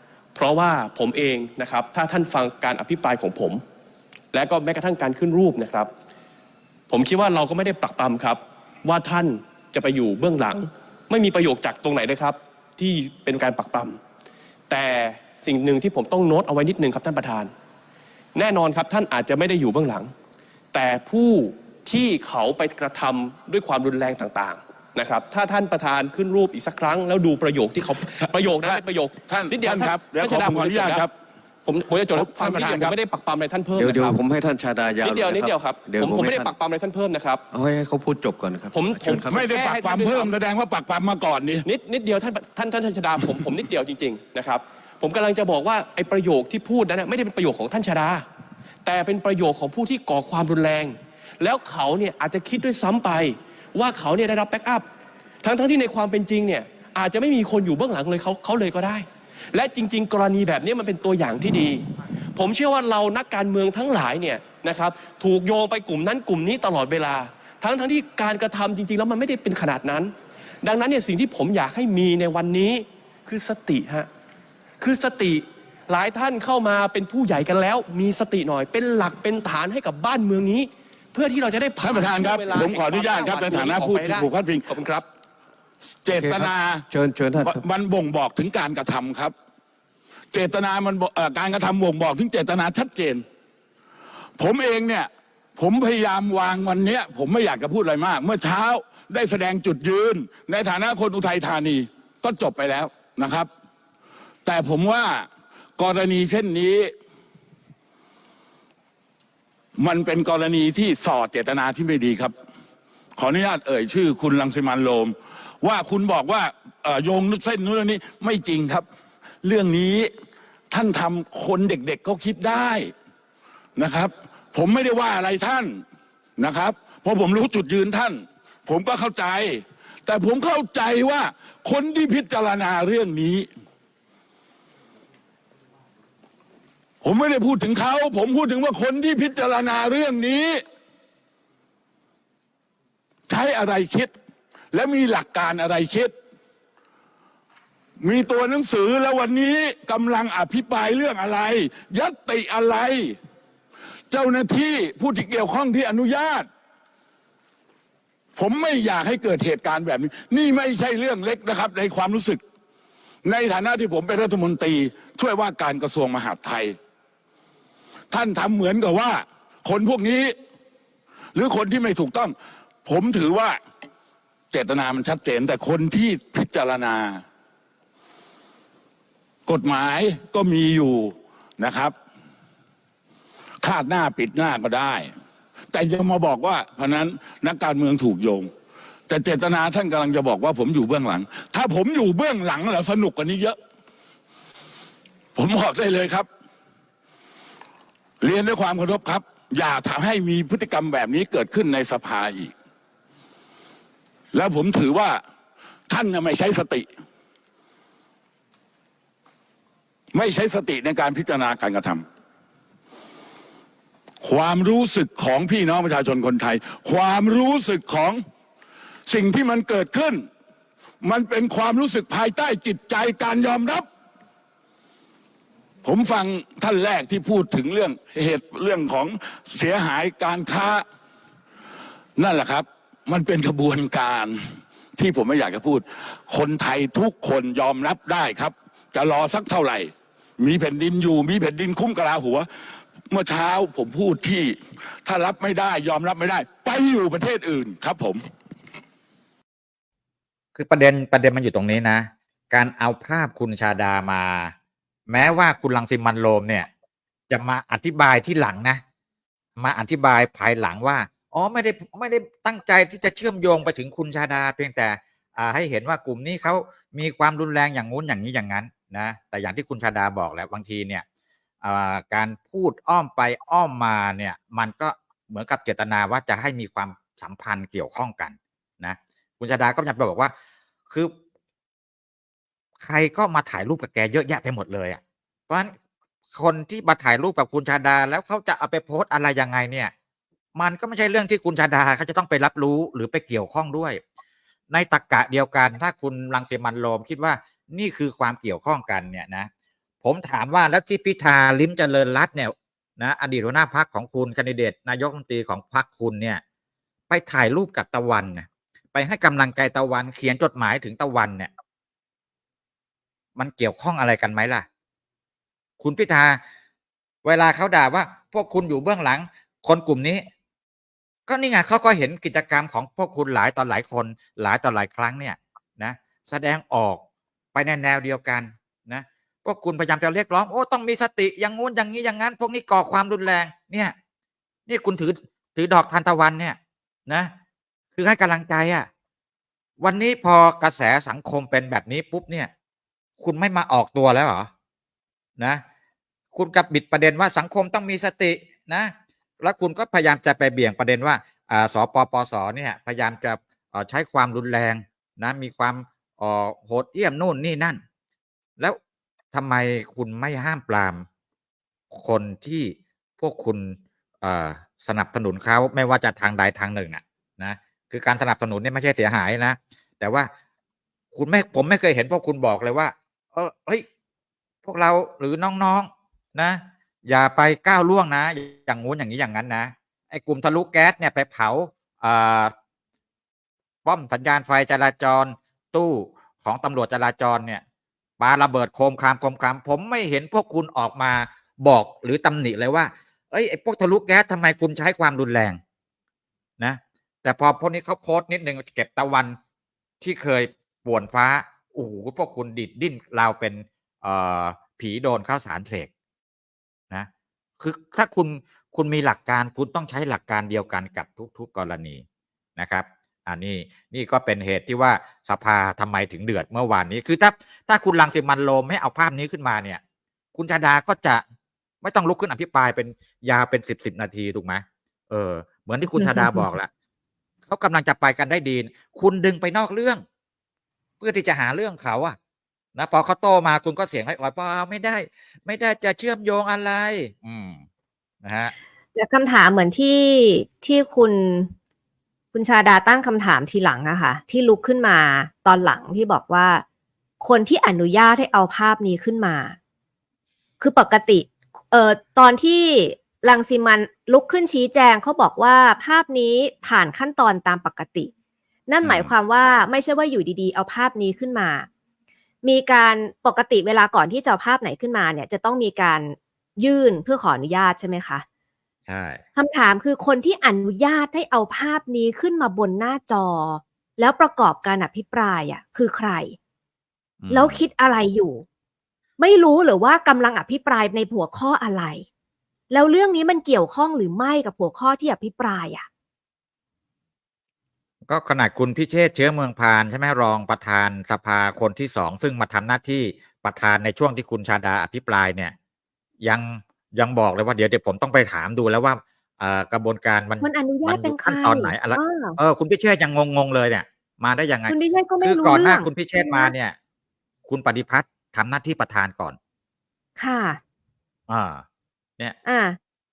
เพราะว่าผมเองนะครับถ้าท่านฟังการอภิปรายของผม และก็แม้กระทั่งการขึ้นรูปนะครับ ผมคิดว่าเราก็ไม่ได้ปรักปรำครับ ว่าท่านจะไปอยู่เบื้องหลัง ไม่มีประโยคจากตรงไหนเลยครับ ที่เป็นการปรักปรำแต่สิ่งหนึ่งที่ผมต้องโน้ตเอาไว้นิดนึงครับท่านประธาน แน่นอนครับท่านอาจจะไม่ได้อยู่เบื้องหลัง แต่ผู้ ที่เขาไปกระทำด้วยความรุนแรงต่างๆนะครับ ถ้าท่านประธานขึ้นรูปอีกสักครั้ง แล้วดูประโยคที่เขาประโยคนั้นเป็นประโยคท่านนิดเดียวท่านครับเดี๋ยวท่านชาดาขอผมขออนุญาตจะจแล้วครับผมผมจะจบแล้วท่านประธานฟังครับผมไม่ได้ปักปามอะไรท่านเพิ่มเดี๋ยวนะเดี๋ยวครับผมให้ท่านชาดายาวนิดเดียวลนิดเดียวครับเดี๋ยวผมผมไม่ได้ให้ปักปามอะไรท่านเพิ่มนะครับเอาให้เขาพูดจบก่อนนะครับผมเชิญครับผมไม่ได้ปักปั๊มเพิ่มแสดงว่าปักปั๊มมาก่อนนี่นิดนิดเดียวท่านท่านท่านท่านชดาผมผมนิดเดียวจริงๆนะครับผมกำลังจะบอกว่าไอ้ประโยคที่พูดนั้นนะไม่ได้เป็นประโยคของท่านชดา แต่เป็นประโยคของผู้ที่ก่อความรุนแรง แล้วเขาเนี่ยอาจจะคิดด้วยซ้ำไป ว่าเขาเนี่ยได้รับแบ็กอัพทั้งทั้งที่ในความเป็นจริงเนี่ยอาจจะไม่มีคนอยู่เบื้องหลังเลยเขาเขาเลยก็ได้ และจริง ๆ กรณีแบบนี้มันเป็นตัวอย่างที่ดี ผมเชื่อว่าเรานักการเมืองทั้งหลายเนี่ยนะครับถูกโยงไปกลุ่มนั้นกลุ่มนี้ตลอดเวลา ทั้งทั้งที่การกระทำจริง ๆ แล้วมันไม่ได้เป็นขนาดนั้น ดังนั้นเนี่ยสิ่งที่ผมอยากให้มีในวันนี้คือสติฮะคือสติหลายท่านเข้ามาเป็นผู้ใหญ่กันแล้ว มีสติหน่อยเป็นหลักเป็นฐานให้กับบ้านเมืองนี้ เพื่อที่เราจะได้ผ่ท่านประธานครับช่วงเวลผมขออนุญาตครับในฐานะผู้ที่ถูกพาดพิงขอบคุณครับ เจตนาเชิญเชิญท่านครับมันบ่งบอกถึงการกระทำครับ เจตนามันบอกเอ่อการกระทำบ่งบอกถึงเจตนาชัดเจน ผมเองเนี่ย ผมพยายามวางวันเนี้ย ผมไม่อยากจะพูดอะไรมาก เมื่อเช้าได้แสดงจุดยืน ในฐานะคนอุทัยธานีก็จบไปแล้วนะครับ แต่ผมว่ากรณีเช่นนี้ มันเป็นกรณีที่ส่อเจตนาที่ไม่ดีครับ ขออนุญาตเอ่ยชื่อ คุณลังสิมันโรมว่าคุณบอกว่าโยงเส้นนู้นนี้ไม่จริงครับ เรื่องนี้ท่านทำคนเด็กๆเขาคิดได้นะครับ ผมไม่ได้ว่าอะไรท่านนะครับ เพราะผมรู้จุดยืนท่าน ผมก็เข้าใจ แต่ผมเข้าใจว่าคนที่พิจารณาเรื่องนี้ ผมไม่ได้พูดถึงเขา ผมพูดถึงว่าคนที่พิจารณาเรื่องนี้ ใช้อะไรคิด และมีหลักการอะไรคิด มีตัวหนังสือแล้ววันนี้กำลังอภิปรายเรื่องอะไรยตติอะไร เจ้าหน้าที่ผู้ที่เกี่ยวข้องที่อนุญาต ผมไม่อยากให้เกิดเหตุการณ์แบบนี้ นี่ไม่ใช่เรื่องเล็กนะครับ ในความรู้สึกในฐานะที่ผมเป็นรัฐมนตรี ช่วยว่าการกระทรวงมหาดไทย ท่านทำเหมือนกับว่า คนพวกนี้ หรือคนที่ไม่ถูกต้อง ผมถือว่าเจตนามันชัดเจน แต่คนที่พิจารณา กฎหมายก็มีอยู่นะครับคาดหน้าปิดหน้าก็ได้ แต่ยังมาบอกว่าเพราะนั้นนักการเมืองถูกโยง แต่เจตนาท่านกำลังจะบอกว่า ผมอยู่เบื้องหลัง ถ้าผมอยู่เบื้องหลังแล้วสนุกกว่านี้เยอะ ผมบอกได้เลยครับ เรียนด้วยความเคารพครับ อย่าทำให้มีพฤติกรรมแบบนี้เกิดขึ้นในสภาอีก แล้วผมถือว่าท่านไม่ใช้สติ ไม่ใช้สติในการพิจารณาการกระทำความรู้สึกของพี่น้องประชาชนคนไทย ความรู้สึกของสิ่งที่มันเกิดขึ้น มันเป็นความรู้สึกภายใต้จิตใจการยอมรับ ผมฟังท่านแรกที่พูดถึงเรื่องเหตุเรื่องของเสียหายการค้า นั่นแหละครับ มันเป็นกระบวนการที่ผมไม่อยากจะพูด คนไทยทุกคนยอมรับได้ครับ จะรอสักเท่าไหร่ มีแผ่นดินอยู่ มีแผ่นดินคุ้มกะลาหัว เมื่อเช้าผมพูดที่ ถ้ารับไม่ได้ ยอมรับไม่ได้ ไปอยู่ประเทศอื่นครับผม คือประเด็นประเด็นมันอยู่ตรงนี้นะ การเอาภาพคุณชาดามา แม้ว่าคุณลังสิมันโรมเนี่ย จะมาอธิบายที่หลังนะ มาอธิบายภายหลังว่า อ๋อไม่ได้ไม่ได้ตั้งใจที่จะเชื่อมโยงไปถึงคุณชาดา เพียงแต่อ่าให้เห็นว่ากลุ่มนี้เขามีความรุนแรงอย่างงู้นอย่างนี้อย่างนั้นนะแต่อย่างที่คุณชาดาบอกแหละบางทีเนี่ยอ่าการพูดอ้อมไปอ้อมมาเนี่ยมันก็เหมือนกับเจตนาว่าจะให้มีความสัมพันธ์เกี่ยวข้องกันนะคุณชาดาก็พยายามจะบอกว่า คือ ใครก็มาถ่ายรูปกับแกเยอะแยะไปหมดเลยอะ เพราะฉะนั้นคนที่มาถ่ายรูปกับคุณชาดา แล้วเขาจะเอาไปโพสต์อะไรยังไงเนี่ย มันก็ไม่ใช่เรื่องที่คุณชาดาเขาจะต้องไปรับรู้หรือไปเกี่ยวข้องด้วย ในตรกกะเดียวกัน ถ้าคุณรังสิมันโรมคิดว่านี่คือความเกี่ยวข้องกันเนี่ยนะ ผมถามว่าแล้วที่พิธาลิ้มเจริญรัตเนี่ยนะอดีตหัวหน้าพักของคุณคนดิเดตนายกรัฐมนตรีของพรรคคุณเนี่ย ไปถ่ายรูปกับตะวัน ไปให้กำลังใจตะวันเขียนจดหมายถึงตะวันเนี่ย มันเกี่ยวข้องอะไรกันไหมล่ะ คุณพิธา เวลาเขาด่าว่า พวกคุณอยู่เบื้องหลัง คนกลุ่มนี้ ก็นี่ไงเขาก็เห็นกิจกรรมของพวกคุณหลายต่อหลายคน หลายต่อหลายครั้งเนี่ย นะ แสดงออกไปในแนวเดียวกันนะพวกคุณพยายามจะเรียกร้องโอ้ต้องมีสติอย่างงู้นอย่างนี้อย่างนั้น พวกนี้ก่อความรุนแรง เนี่ย นี่คุณถือถือดอกทานตะวันเนี่ย นะ คือให้กำลังใจอะ วันนี้พอกระแสสังคมเป็นแบบนี้ปุ๊บเนี่ย คุณไม่มาออกตัวแล้วเหรอนะ คุณกับบิดประเด็นว่าสังคมต้องมีสตินะ แล้วคุณก็พยายามจะไปเบี่ยงประเด็นว่าอ่าสปปสเนี่ยพยายามจะใช้ความรุนแรงนะมีความโหดเหี้ยมนู่นนี่นั่น แล้วทำไมคุณไม่ห้ามปราม คนที่พวกคุณสนับสนุนเขาไม่ว่าจะทางใดทางหนึ่งอะนะคือการสนับสนุนเนี่ยไม่ใช่เสียหายนะ แต่ว่าคุณไม่ผมไม่เคยเห็นพวกคุณบอกเลยว่า เออเฮ้ยพวกเราหรือน้องๆนะอย่าไปก้าวล่วงนะ อย่างงู้นอย่างนี้อย่างนั้นนะไอ้กลุ่มทะลุแก๊สเนี่ยไปเผาอ่าป้อมสัญญาณไฟจราจรตู้ของตำรวจจราจรเนี่ยปาระเบิดโคมคามโคมคาม ผมไม่เห็นพวกคุณออกมาบอกหรือตำหนิเลยว่าเอ้ยไอ้พวกทะลุแก๊สทำไมคุณใช้ความรุนแรงนะ แต่พอพวกนี้เขาโพสต์นิดนึงเก็บตะวันที่เคยป่วนฟ้า โอ้โหพวกคุณดิดดิ้นราวเป็นเอ่อผีโดนข้าวสารเสกนะคือถ้าคุณคุณมีหลักการคุณต้องใช้หลักการเดียวกันกับทุก ๆกรณีนะครับอันนี้นี่ก็เป็นเหตุที่ว่าสภาทำไมถึงเดือดเมื่อวานนี้คือถ้าถ้าคุณรังสิมันโรมไม่เอาภาพนี้ขึ้นมาเนี่ย คุณชาดาก็จะไม่ต้องลุกขึ้นอภิปรายเป็นยาวเป็นสิบสิบนาทีถูกไหมเออ เหมือนที่คุณชาดาบอกแหละเขากำลังจะไปกันได้ดี คุณดึงไปนอกเรื่อง เพื่อที่จะหาเรื่องเขาอะนะพอเขาโตมาคุณก็เสียงให้อ่อยเปล่าไม่ได้ ไม่ได้จะเชื่อมโยงอะไร อืมนะฮะแต่คำถามเหมือนที่ที่คุณคุณชาดาตั้งคำถามทีหลังอะค่ะ ที่ลุกขึ้นมาตอนหลังที่บอกว่า คนที่อนุญาตให้เอาภาพนี้ขึ้นมา คือปกติเอ่อตอนที่รังสิมันลุกขึ้นชี้แจงเขาบอกว่าภาพนี้ผ่านขั้นตอนตามปกติ นั่นอืมหมายความว่าไม่ใช่ว่าอยู่ดีๆ เอาภาพนี้ขึ้นมา มีการปกติเวลาก่อนที่จะเอาภาพไหนขึ้นมาเนี่ย จะต้องมีการยื่นเพื่อขออนุญาตใช่ไหมคะใช่คำถามคือคนที่อนุญาตให้เอาภาพนี้ขึ้นมาบนหน้าจอ แล้วประกอบการอภิปรายอะ คือใครอืมแล้วคิดอะไรอยู่ ไม่รู้หรือว่ากำลังอภิปรายในหัวข้ออะไร แล้วเรื่องนี้มันเกี่ยวข้องหรือไม่กับหัวข้อที่อภิปรายอะ ก็ขนาดคุณพิเชษฐ์เชื้อเมืองพานใช่ไหมรองประธานสภาคนที่สองซึ่งมาทำหน้าที่ประธานในช่วงที่คุณชาดาอภิปรายเนี่ย ยังยังบอกเลยว่าเดี๋ยวเดี๋ยวผมต้องไปถามดูแล้วว่าเอ่อกระบวนการมันคนอนุญาตมัเป็นยู่ใครขั้นตอนไหนอะไรอ้าวเออคุณพิเชษฐ์ยังงงๆเลยเนี่ย มาได้ยังไงคุณพิเชษก็ไม่คือรู้ก่อนหน้าเรื่องคุณพิเชษฐ์มาเนี่ย คุณปฏิพัฒน์ทำหน้าที่ประธานก่อน ค่ะ อ่า เนี่ย อ่า